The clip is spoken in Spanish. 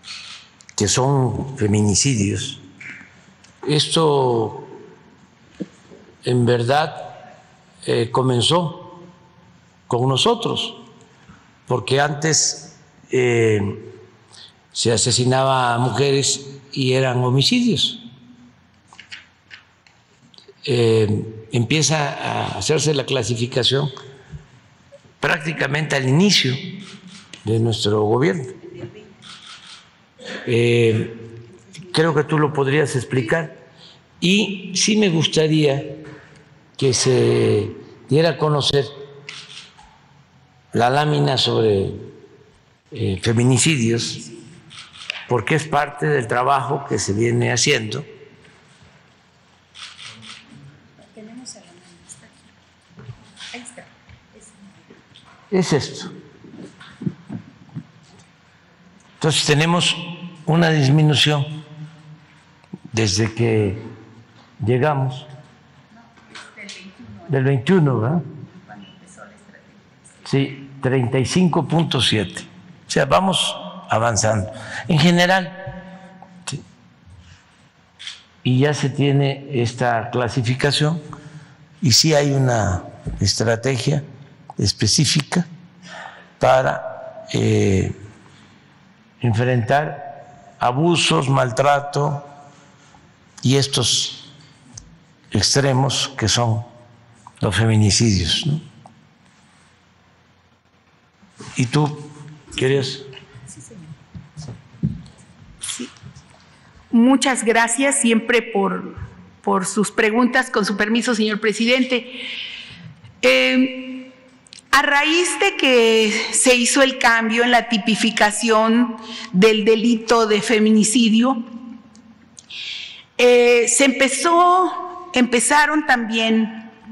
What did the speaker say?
que son feminicidios. Esto en verdad eh, comenzó con nosotros, porque antes eh, se asesinaba a mujeres y eran homicidios. Eh, empieza a hacerse la clasificación prácticamente al inicio de nuestro gobierno. Eh, creo que tú lo podrías explicar. Y sí me gustaría que se diera a conocer la lámina sobre eh, feminicidios, porque es parte del trabajo que se viene haciendo es esto. Entonces tenemos una disminución desde que llegamos del 21, ¿verdad? Sí, 35.7. O sea, vamos avanzando. En general, y ya se tiene esta clasificación y sí hay una estrategia específica para eh, enfrentar abusos, maltrato y estos extremos que son los feminicidios. ¿Y tú querías? Muchas gracias siempre por, por sus preguntas. Con su permiso, señor presidente. Eh, a raíz de que se hizo el cambio en la tipificación del delito de feminicidio, eh, se empezó, empezaron también